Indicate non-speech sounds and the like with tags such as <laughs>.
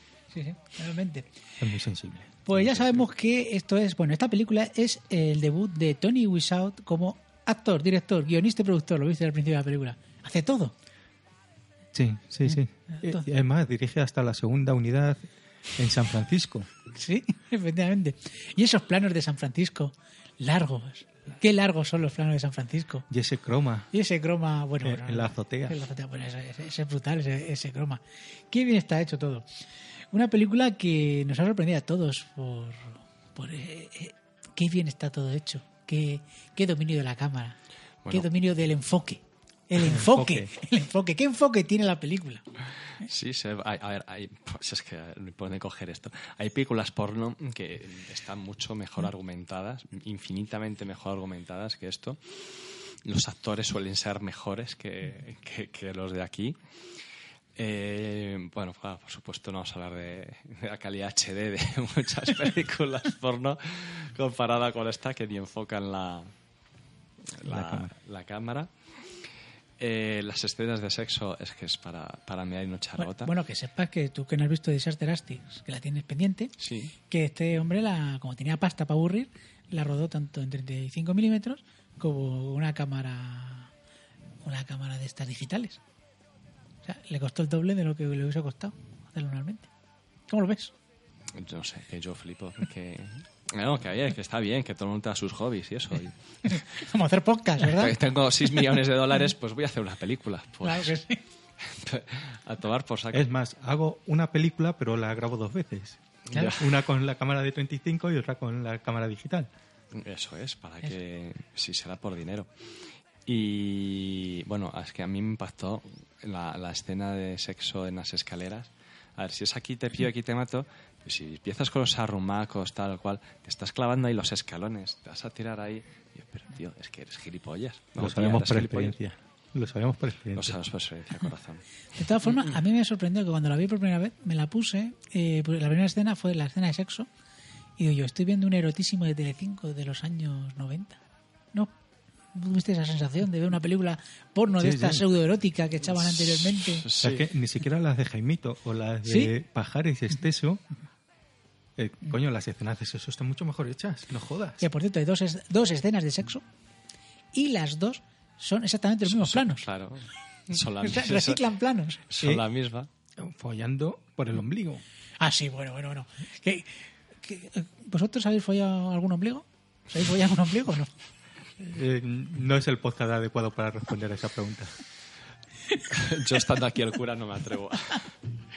Sí, sí, realmente. Es muy sensible. Pues ya sabemos que esto es, bueno, esta película es el debut de Tony Wiseau como actor, director, guionista y productor, lo viste al principio de la película. Hace todo. Sí, sí, sí. Eh, Entonces- Además, dirige hasta la segunda unidad en San Francisco. Sí, <laughs> efectivamente. Y esos planos de San Francisco, largos. Qué largos son los planos de San Francisco. Y ese croma Y ese croma, bueno, en, bueno, en la azotea. en la azotea, bueno, ese, ese- ese es brutal, ese, ese croma. Qué bien está hecho todo. Una película que nos ha sorprendido a todos por, por, eh, eh, qué bien está todo hecho, qué, qué dominio de la cámara, Bueno. qué dominio del enfoque. El enfoque, enfoque. el enfoque. ¿Qué enfoque tiene la película? Sí, se, a, a ver, hay, pues es que me pone coger esto. Hay películas porno que están mucho mejor argumentadas, infinitamente mejor argumentadas que esto. Los actores suelen ser mejores que, que- que los de aquí. Eh, bueno, claro, por supuesto no vamos a hablar de, de la calidad HD de <laughs> muchas películas porno comparada con esta que ni enfocan la, la, La cámara. la cámara. Eh, las escenas de sexo es que es para, para mí hay una Bueno, charota. bueno, que sepas que tú que no has visto Disaster Astics, que la tienes pendiente, Sí. que este hombre, la, como tenía pasta para aburrir, la rodó tanto en 35 milímetros como una cámara una cámara de estas digitales. O sea, le costó el doble de lo que le hubiese costado hacerlo normalmente. ¿Cómo lo ves? Yo no sé, que yo flipo. Que No, que, oye, que está bien, que todo el mundo tenga sus <laughs> hobbies y eso. Y- Vamos a hacer <laughs> podcast, ¿verdad? Pues Tengo 6 millones de dólares, pues voy a hacer una película. Pues, Claro que sí. <laughs> a tomar por saco. Es más, hago una película, pero la grabo dos veces. Claro. Una con la cámara de 35 y otra con la cámara digital. Eso es, para que si se da por dinero. Y bueno, es que a mí me impactó la, la escena de sexo en las escaleras. A ver, si es aquí te pillo, aquí te mato, pues si empiezas con los arrumacos, tal cual, te estás clavando ahí los escalones, te vas a tirar ahí. Y yo, pero tío, es que eres gilipollas. Lo Vamos, tía, sabemos eres por gilipollas. experiencia. Lo sabemos por Lo experiencia. sabemos por <laughs> experiencia, corazón. De todas formas, a mí me sorprendió que cuando la vi por primera vez, me la puse, eh, porque la primera escena fue la escena de sexo, y digo yo, estoy viendo un erotísimo de Telecinco de los años 90. ¿No? ¿Tuviste esa sensación de ver una película porno de Sí, esta sí. pseudoerótica que echaban anteriormente? O sea, que ni siquiera las de Jaimito o las de ¿Sí? Pajares Esteso. eh, coño, las escenas de sexo están mucho mejor hechas, no jodas. Que por cierto, hay dos, es- dos escenas de sexo y las dos son exactamente los mismos planos. Claro. <laughs> Son la, O sea, misma- reciclan planos. son la misma. Follando por el ombligo. Ah, sí, bueno, bueno, bueno. ¿Qué- qué- ¿Vosotros habéis follado algún ombligo? ¿Os ¿Habéis follado algún ombligo o no? Eh, no es el podcast adecuado para responder a esa pregunta. <laughs> Yo estando aquí el cura no me atrevo. a- <laughs>